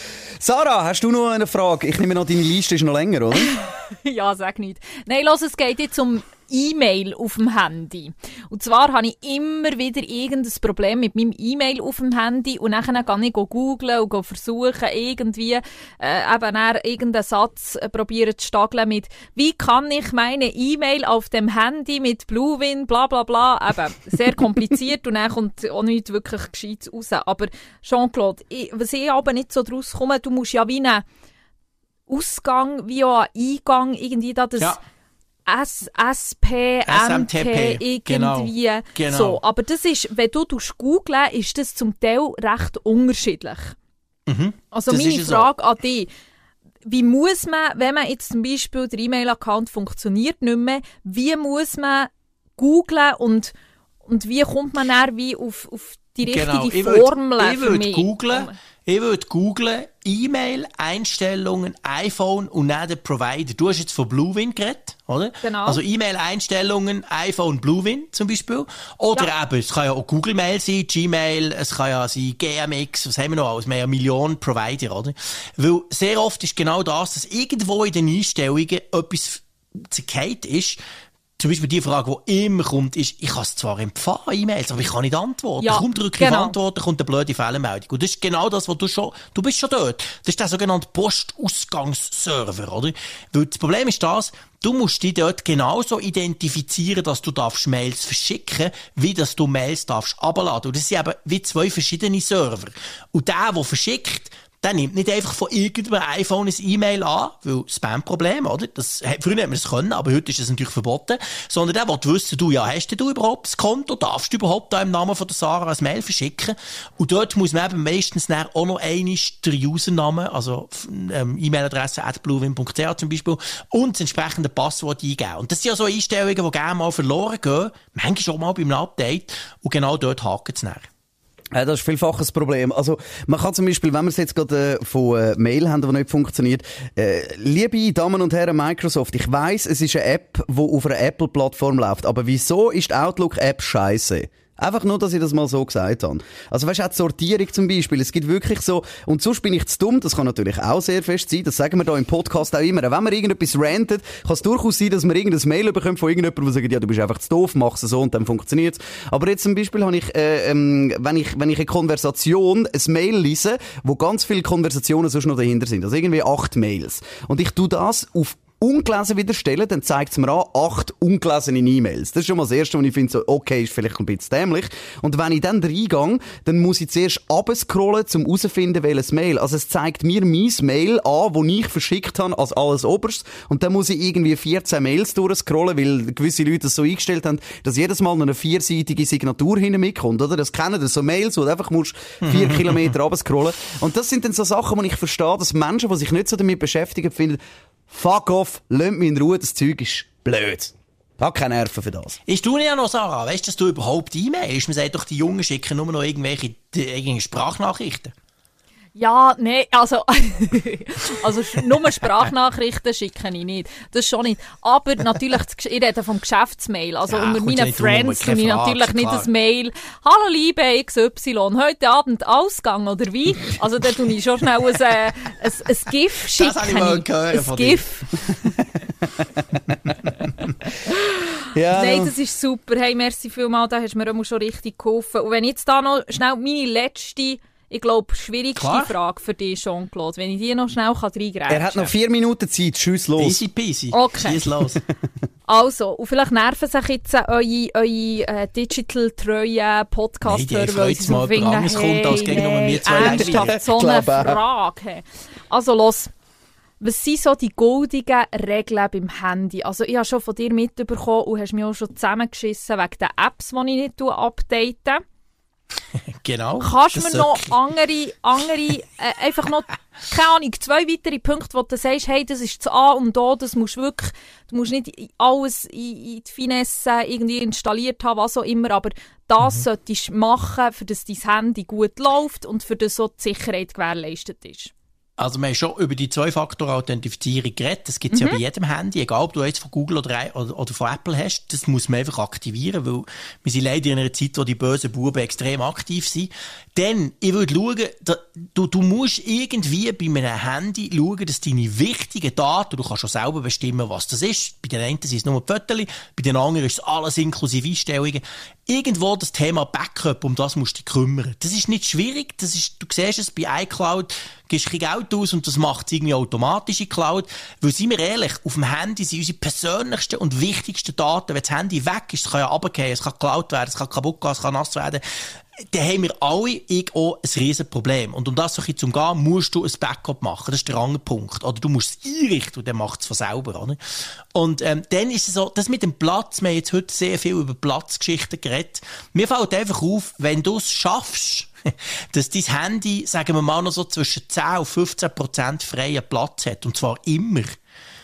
Sarah, hast du noch eine Frage? Ich nehme noch, deine Liste ist noch länger, oder? ja, sag nicht. Nein, los, es geht jetzt um E-Mail auf dem Handy. Und zwar habe ich immer wieder irgendein Problem mit meinem E-Mail auf dem Handy und dann gehe ich googlen und versuchen, irgendwie äh, eben irgendeinen Satz äh, probieren zu stageln mit «Wie kann ich meine E-Mail auf dem Handy mit Bluewin, bla bla bla». Eben, sehr kompliziert und dann kommt auch nicht wirklich gescheit raus. Aber Jean-Claude, was ich aber nicht so draus komme, du musst ja wie einen Ausgang, wie auch einen Eingang, irgendwie da das Ja. S, SP, SMTP, genau, irgendwie. genau. So. Aber das ist, wenn du googlen, ist das zum Teil recht unterschiedlich. Also Mhm. das meine ist so. Frage an dich. Wie muss man, wenn man jetzt zum Beispiel der E-Mail-Account funktioniert nicht mehr, wie muss man googlen und, und wie kommt man dann wie auf, auf die richtige Genau, ich Formel würd- ich für würde mich? googlen, ich würde googlen, E-Mail, Einstellungen, iPhone und dann den Provider. Du hast jetzt von Bluewin geredet, oder? Genau. Also E-Mail, Einstellungen, iPhone, Bluewin zum Beispiel. Oder Ja. eben, es kann ja auch Google Mail sein, Gmail, es kann ja sein GMX, was haben wir noch alles? Wir haben ja Millionen Provider, oder? Weil sehr oft ist genau das, dass irgendwo in den Einstellungen etwas zerkehrt ist, zum Beispiel die Frage, die immer kommt, ist, ich kann es zwar empfangen, E-Mails, aber ich kann nicht antworten. Ja, Kaum drücke ich auf genau. Antworten, kommt eine blöde Fehlermeldung. Und das ist genau das, was du schon, du bist schon dort. Das ist der sogenannte Postausgangsserver, oder? Weil das Problem ist das, du musst dich dort genauso identifizieren, dass du darfst Mails verschicken, wie dass du Mails darfst abladen. Und das sind eben wie zwei verschiedene Server. Und der, der verschickt, der nimmt nicht einfach von irgendeinem iPhone ein E-Mail an, weil Spam-Problem, oder? Das, früher hat man es können, aber heute ist das natürlich verboten. Sondern der will wissen, du, ja, hast du überhaupt das Konto? Darfst du überhaupt da im Namen von der Sarah ein Mail verschicken? Und dort muss man eben meistens dann auch noch einmal den Username, also ähm, E-Mail-Adresse bluewin.ch zum Beispiel, und das entsprechende Passwort eingeben. Und das sind ja so Einstellungen, die gerne mal verloren gehen, manchmal auch mal beim Update, und genau dort haken es dann. Ja, das ist vielfach ein Problem. Also, man kann zum Beispiel, wenn wir es jetzt gerade äh, von äh, Mail haben, die nicht funktioniert, äh, liebe Damen und Herren Microsoft, ich weiß, es ist eine App, die auf einer Apple-Plattform läuft, aber wieso ist die Outlook-App scheiße? Einfach nur, dass ich das mal so gesagt habe. Also weißt du, auch die Sortierung zum Beispiel. Es gibt wirklich so, und sonst bin ich zu dumm, das kann natürlich auch sehr fest sein, das sagen wir da im Podcast auch immer. Wenn man irgendetwas rantet, kann es durchaus sein, dass man irgendein Mail bekommt von irgendjemandem, der sagt, ja, du bist einfach zu doof, mach's so und dann funktioniert's. Aber jetzt zum Beispiel habe ich, äh, ähm, wenn ich, wenn ich eine Konversation, ein Mail lese, wo ganz viele Konversationen sonst noch dahinter sind, also irgendwie acht Mails. Und ich tu das auf ungelesen wieder stellen, dann zeigt es mir an, acht ungelesene E-Mails. Das ist schon mal das Erste, was ich finde, so, okay, ist vielleicht ein bisschen dämlich. Und wenn ich dann reingehe, dann muss ich zuerst abscrollen, um herauszufinden, welches Mail. Also es zeigt mir mein Mail an, das ich verschickt habe, als alles oberst. Und dann muss ich irgendwie 14 Mails durchscrollen, weil gewisse Leute das so eingestellt haben, dass jedes Mal noch eine vierseitige Signatur hinten mitkommt, oder? Das kennen das, so Mails, wo du einfach musst vier Kilometer abscrollen. Und das sind dann so Sachen, wo ich verstehe, dass Menschen, die sich nicht so damit beschäftigen, finden, Fuck off, lasst mich in Ruhe, das Zeug ist blöd. Habe keine Nerven für das. Ist du auch noch, Sarah? Weißt du, dass du überhaupt E-Mail ist? Man sagt doch, die Jungen schicken nur noch irgendwelche, irgendwelche Sprachnachrichten. Ja, nee, also, also nur Sprachnachrichten schicke ich nicht. Das schon nicht. Aber natürlich, das ich rede vom Geschäftsmail. Also Ja, unter meinen nicht Friends keine tue ich natürlich nicht klar. das Mail. Hallo liebe XY, heute Abend Ausgang oder wie? Also da tue ich schon schnell ein, äh, ein, ein GIF schicken. habe ich mal hören ein. GIF. Ja, Nein, das ist super. Hey, merci vielmals, da hast du mir schon richtig geholfen. Und wenn ich jetzt da noch schnell meine letzte, ich glaube, schwierigste Klar. Frage für dich, Jean-Claude, wenn ich die noch schnell reingreifen kann. er hat noch vier Minuten Zeit. Tschüss, los. Easy peasy. Okay. Schieß los. Also, und vielleicht nerven sich jetzt eure, eure äh, digital-treuen Podcast-Hörer, die freut's mal, jemand anderes kommt, als gegen nur wir zwei ernsthaft so eine. Frage. hey. Also, los. Was sind so die goldigen Regeln beim Handy? Also, ich habe schon von dir mitbekommen und hast mich auch schon zusammengeschissen wegen den Apps, die ich nicht update. Genau. Kannst du das mir noch andere, andere äh, einfach noch, keine Ahnung, zwei weitere Punkte, wo du sagst, hey, das ist zu A und O, das musst du wirklich, du musst nicht alles in, in die Finesse irgendwie installiert haben, was auch immer, aber das Mhm. solltest du machen, für das dein Handy gut läuft und für das so die Sicherheit gewährleistet ist. Also wir haben schon über die Zwei-Faktor-Authentifizierung geredet. Das gibt es ja bei jedem Handy, egal ob du jetzt von Google oder, oder, oder von Apple hast. Das muss man einfach aktivieren, weil wir sind leider in einer Zeit, wo die bösen Buben extrem aktiv sind. Denn ich würde schauen, da, du, du musst irgendwie bei einem Handy schauen, dass deine wichtigen Daten, du kannst schon selber bestimmen, was das ist. Bei den einen sind es nur die Fotos, bei den anderen ist es alles inklusive Einstellungen. Irgendwo das Thema Backup, um das musst du dich kümmern. Das ist nicht schwierig, das ist, du siehst es bei iCloud, gibst kein Geld aus und das macht es irgendwie automatisch in Cloud. Weil, seien wir ehrlich, auf dem Handy sind unsere persönlichsten und wichtigsten Daten. Wenn das Handy weg ist, es kann ja runterfallen, es kann geklaut werden, es kann kaputt gehen, es kann nass werden. Dann haben wir alle, ich ein riesen Problem. Und um das so ein zu umgehen, musst du ein Backup machen. Das ist der andere Punkt. Oder du musst es einrichten und dann macht es von selber. Oder? Und ähm, dann ist es so, das mit dem Platz, wir haben jetzt heute sehr viel über Platzgeschichten geredet. Mir fällt einfach auf, wenn du es schaffst, dass dein Handy, sagen wir mal, noch so zwischen 10 und 15 Prozent freien Platz hat. Und zwar immer